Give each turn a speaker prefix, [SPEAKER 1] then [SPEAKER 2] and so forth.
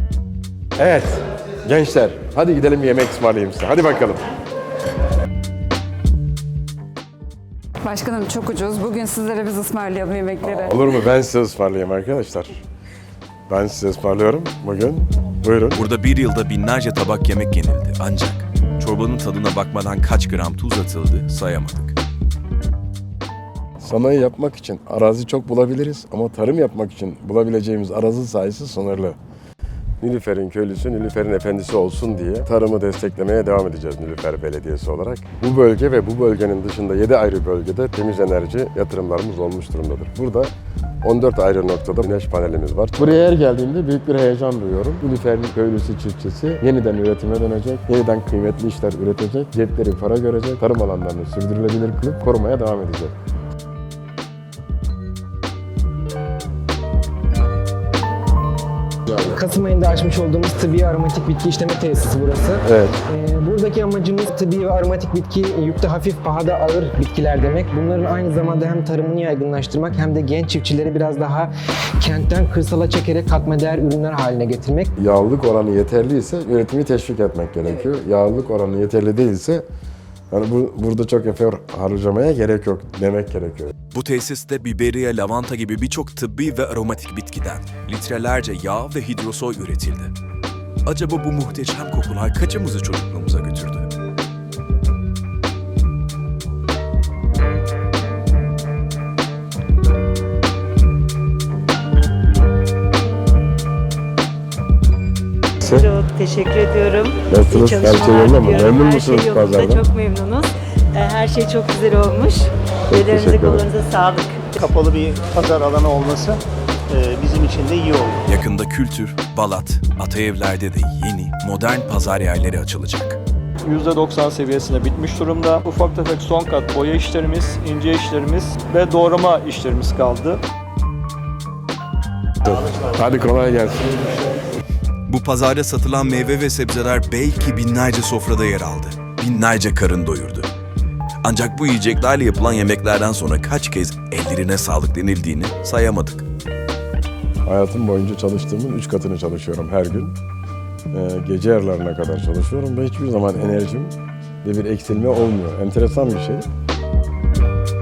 [SPEAKER 1] Evet, gençler hadi gidelim yemek ısmarlayayım size. Hadi bakalım.
[SPEAKER 2] Başkanım çok ucuz. Bugün sizlere biz ısmarlayalım yemekleri.
[SPEAKER 1] Olur mu? Ben size ısmarlayayım arkadaşlar. Ben size ısmarlıyorum bugün. Buyurun.
[SPEAKER 3] Burada bir yılda binlerce tabak yemek yenildi. Ancak çorbanın tadına bakmadan kaç gram tuz atıldı sayamadık.
[SPEAKER 1] Sanayi yapmak için arazi çok bulabiliriz ama tarım yapmak için bulabileceğimiz arazi sayısı sınırlı. Nilüfer'in köylüsü, Nilüfer'in efendisi olsun diye tarımı desteklemeye devam edeceğiz Nilüfer Belediyesi olarak. Bu bölge ve bu bölgenin dışında 7 ayrı bölgede temiz enerji yatırımlarımız olmuş durumdadır. Burada 14 ayrı noktada güneş panelimiz var. Buraya her geldiğimde büyük bir heyecan duyuyorum. Nilüfer'in köylüsü, çiftçisi yeniden üretime dönecek, yeniden kıymetli işler üretecek, cepleri para görecek, tarım alanlarını sürdürülebilir kılıp korumaya devam edecek.
[SPEAKER 4] Kasım ayında açmış olduğumuz tıbbi aromatik bitki işleme tesisi burası.
[SPEAKER 1] Evet.
[SPEAKER 4] Ee, buradaki amacımız tıbbi ve aromatik bitki yükte hafif pahada ağır bitkiler demek. Bunların aynı zamanda hem tarımını yaygınlaştırmak hem de genç çiftçileri biraz daha kentten kırsala çekerek katma değer ürünler haline getirmek.
[SPEAKER 1] Yağlılık oranı yeterliyse üretimi teşvik etmek gerekiyor. Yağlılık oranı yeterli değilse yani bu, burada çok efor harcamaya gerek yok demek gerekiyor.
[SPEAKER 3] Bu tesiste biberiye, lavanta gibi birçok tıbbi ve aromatik bitkiden litrelerce yağ ve hidrosol üretildi. Acaba bu muhteşem kokular kaçımızı çocukluğumuza götürdü?
[SPEAKER 5] Teşekkür ediyorum.
[SPEAKER 1] Nasılsınız? Her şey yolunda mı? Memnun
[SPEAKER 5] Her
[SPEAKER 1] musunuz
[SPEAKER 5] şey
[SPEAKER 1] pazardan?
[SPEAKER 5] Çok memnunuz. Ee, Her şey çok güzel olmuş.
[SPEAKER 1] Çok
[SPEAKER 5] Ellerinize
[SPEAKER 1] teşekkür ederim.
[SPEAKER 5] kolunuza sağlık.
[SPEAKER 6] kapalı bir pazar alanı olması e, bizim için de iyi oldu.
[SPEAKER 3] Yakında Kültür, Balat, Ataevler'de de yeni, modern pazar yerleri açılacak.
[SPEAKER 7] %90 seviyesinde bitmiş durumda. Ufak tefek son kat boya işlerimiz, ince işlerimiz ve doğrama işlerimiz kaldı.
[SPEAKER 1] Hadi kolay gelsin.
[SPEAKER 3] Bu pazarda satılan meyve ve sebzeler belki binlerce sofrada yer aldı. binlerce karın doyurdu. Ancak bu yiyeceklerle yapılan yemeklerden sonra kaç kez ellerine sağlık denildiğini sayamadık.
[SPEAKER 1] Hayatım boyunca çalıştığımın 3 katını çalışıyorum her gün. Ee, gece yarılarına kadar çalışıyorum ve hiçbir zaman enerjim de bir eksilme olmuyor. Enteresan bir şey.